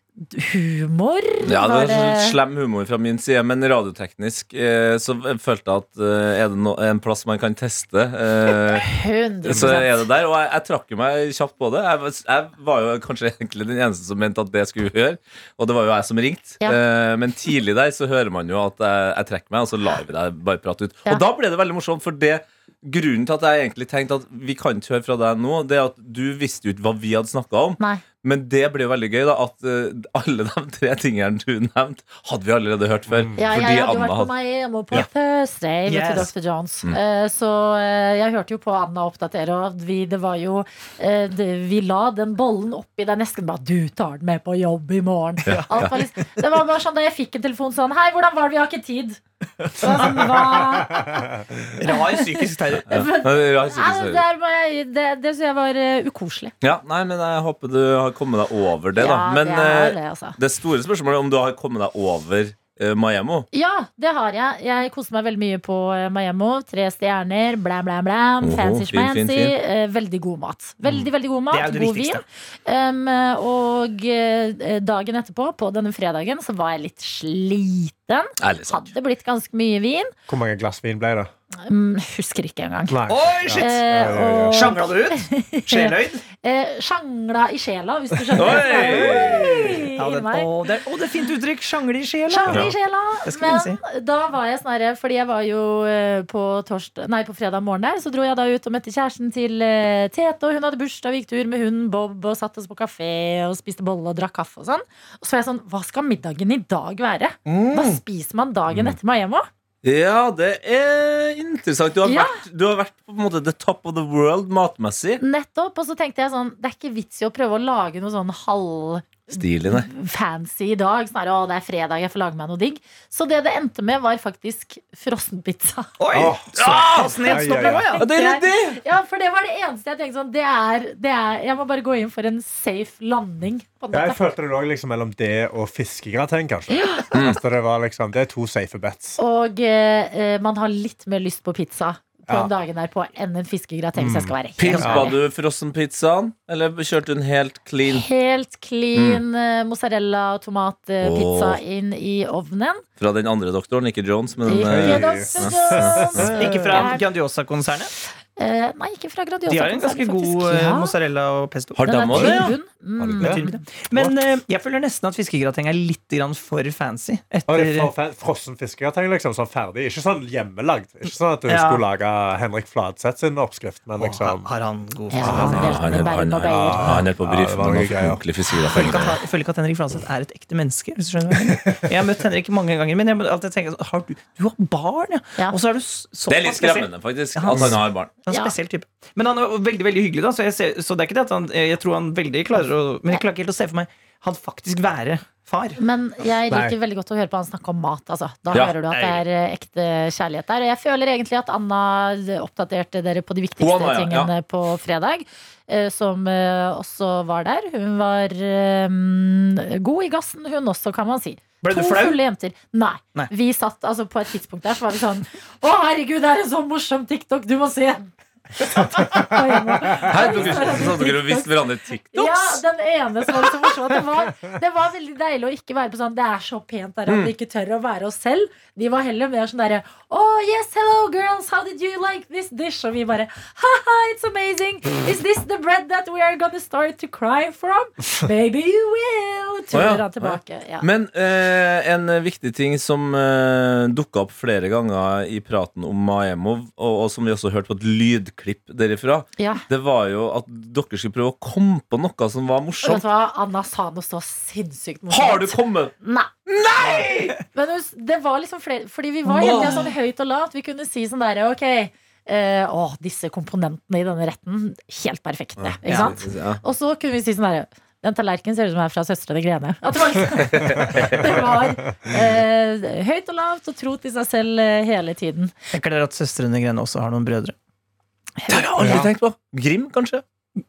humor? ja, det var eh, var sånn Slem humor fra min side, men radioteknisk eh, så følte jeg at eh, er det no, en plass man kan teste, eh, 100 så er det der. Og jeg, jeg trakk jo meg kjapt på det. Jeg, var- jeg var jo kanskje egentlig den eneste som mente at det skulle vi gjøre, og det var jo jeg som ringte. Ja. Eh, Men tidlig der så hører man jo at jeg, jeg trekker meg, og så lar vi deg bare prate ut. Ja. Og da ble det veldig morsomt, for det grunnen til at jeg egentlig tenkte at vi kan ikke høre fra deg nå, det er at du visste jo ikke hva vi hadde snakka om. Nei. Men det blir jo veldig gøy, da, at eh, alle de tre tingene du nevnte, hadde vi allerede hørt før. Ja, jeg Fordi hadde jo Anna vært på hadde- Miami på Ja. Mm. Thursday med Yes. til Dr. Jones. Eh, så eh, jeg hørte jo på Anna oppdatere, og vi, det var jo eh, det, Vi la den bollen oppi der nesten bare Du tar den med på jobb i morgen. Alt var liksom, det var bare sånn da jeg fikk en telefon sånn Hei, hvordan var det? Vi har ikke tid. Så jeg sånn, hva? Rar psykisk terror. Ja. Nei, det er Nei, rart, ikke det, så- der må jeg, det, det synes jeg var eh, ukoselig. Ja, nei, men jeg håper du har kommet deg over det, da. Men ja, det er eh, det, altså. det store spørsmålet er om du har kommet deg over eh, Miami. Ja, det har jeg. Jeg koser meg veldig mye på eh, Miami. Tre stjerner, blæ, blæ, blæ. Oho, Fancy, fin, fin, schmancy. fin. eh, Veldig god mat. Veldig, veldig god mat. Mm. Det er det god viktigste. vin. Um, og eh, dagen etterpå, på denne fredagen, så var jeg litt sliten. Ærlig sak. Hadde blitt ganske mye vin. Hvor mange glass vin ble det? Mm, husker ikke engang. Nei. Oi, shit! Eh, ja, ja. og Sjangla du ut? Sjeløyd? eh, sjangla i sjela, hvis du skjønner. Oi! Ja, Inni det, meg. å, det, er- å, det er et fint uttrykk! Sjangle i sjela. Sjangla i sjela. Det skulle Men jeg da var jeg snarere Fordi jeg var jo eh, på, torsk- nei, på fredag morgen der, så dro jeg da ut og møtte kjæresten til eh, Tete. Og hun hadde bursdag, vi gikk tur med hunden Bob og satte oss på kafé og spiste bolle og drakk kaffe og sånn. Og så var jeg sånn Hva skal middagen i dag være? Hva Mm. spiser man dagen etter Miami? Ja, det er interessant. Du har, Ja. vært, du har vært på en måte the top of the world matmessig. Nettopp. Og så tenkte jeg sånn Det er ikke vits i å prøve å lage noe sånn halv Stilig, nei. fancy i dag. Snarere å, det er fredag, jeg får lage meg noe digg. Så det det endte med, var faktisk frossenpizza. Oi! Åh, så- Ah, snedstopp Ja, ja, ja. i år, ja. Ja, det er ryddig! Ja, for det var det eneste jeg tenkte sånn det er, det er, Jeg må bare gå inn for en safe landing på Ja, jeg dette. følte det lå liksom mellom det og fiskegrateng, kanskje. Altså, det, var liksom, det er to safe bets. Og eh, eh, man har litt mer lyst på pizza på Ja. en dagen derpå enn en fiskegrateng, så jeg skal være helt Pimpa ærlig. du frossenpizzaen, eller kjørte du den helt clean? Helt clean Mm. eh, mozzarella og tomatpizza Åh. inn i ovnen. Fra den andre doktoren, ikke Jones, men Ikke eh, Dr. Jones. Ikke fra Det er- Grandiosa-konsernet? Eh, nei, ikke fra Grandiosa. De har en ganske god eh, mozzarella og pesto. Har de Den er også det, ja? tynn. Mm. Har Med de tynn middag. Men eh, jeg føler nesten at fiskegrateng er litt grann for fancy. Og det er Etter, for- for- Frossen fiskegrateng, liksom, sånn ferdig. Ikke sånn hjemmelagd. Ikke sånn at du Ja. skulle lage Henrik Fladseth sin oppskrift, men liksom har han god Ja, fiskegrateng? han er han, er, han, Bergen og er, Beyer. han er på Ja, det brifen. var Han noe har greier. ordentlig Jeg føler fiskegrateng. ikke at- jeg føler ikke at Henrik Flanseth er et ekte menneske. Hvis du skjønner hva jeg mener. Jeg har møtt Henrik mange ganger, men jeg må alltid tenke sånn, har du, du har barn, ja! Ja. Og så er du s- såpass Det er litt spesiell. skremmende, faktisk, Ja. at han har barn. Han er en Ja. spesiell type. Men han er jo veldig veldig hyggelig, da, så, jeg ser, så det er ikke det at han eh, Jeg tror han veldig klarer å Men jeg klarer ikke helt å se for meg han faktisk være far. Men jeg Nei. liker veldig godt å høre på han snakke om mat. Altså. Da Ja, hører du at det er eh, ekte kjærlighet der. Og jeg føler egentlig at Anna oppdaterte dere på de viktigste Hun, Anna, ja, tingene på fredag. eh, Som eh, også var der. Hun var eh, god i gassen, hun også, kan man si. Ble du to flau? fulle jenter. Nei. Nei. Vi satt altså, på et tidspunkt der, så var vi sånn Å, herregud, det er en sånn morsom TikTok, du må se! Her, Her, dere, så dere har vist hverandre TikToks. ja, den ene som var så morsom. at Det var, det var veldig deilig å ikke være på sånn Det er så pent der Mm. at vi ikke tør å være oss selv. De var heller mer sånn derre Oh yes, hello girls, how did you like this dish? Og vi bare Haha, it's amazing. Is this the bread that we are gonna start to cry from? Maybe you will. Å ja. Tuller han tilbake. Ja. Men eh, en viktig ting som eh, dukka opp flere ganger i praten om Maemov, og, og som vi også hørte på et lydklipp derifra, ja. det var jo at dere skulle prøve å komme på noe som var Og vet morsomt. du hva? Anna sa noe så sinnssykt morsomt. Har du kommet? Nei! Men hus- det var liksom flere Fordi vi var hele tiden sånn høyt og lavt. Vi kunne si sånn derre Ok, eh, å, disse komponentene i denne retten, helt perfekte. Ikke sant? Ja. Og så kunne vi si sånn derre den tallerkenen ser ut som den er fra Søstrene Grene. At det var, liksom, det var eh, høyt og lavt og tro til seg selv eh, hele tiden. Tenker dere at søstrene Grene også har noen brødre? Det har jeg aldri Ja. tenkt på. Grim, kanskje?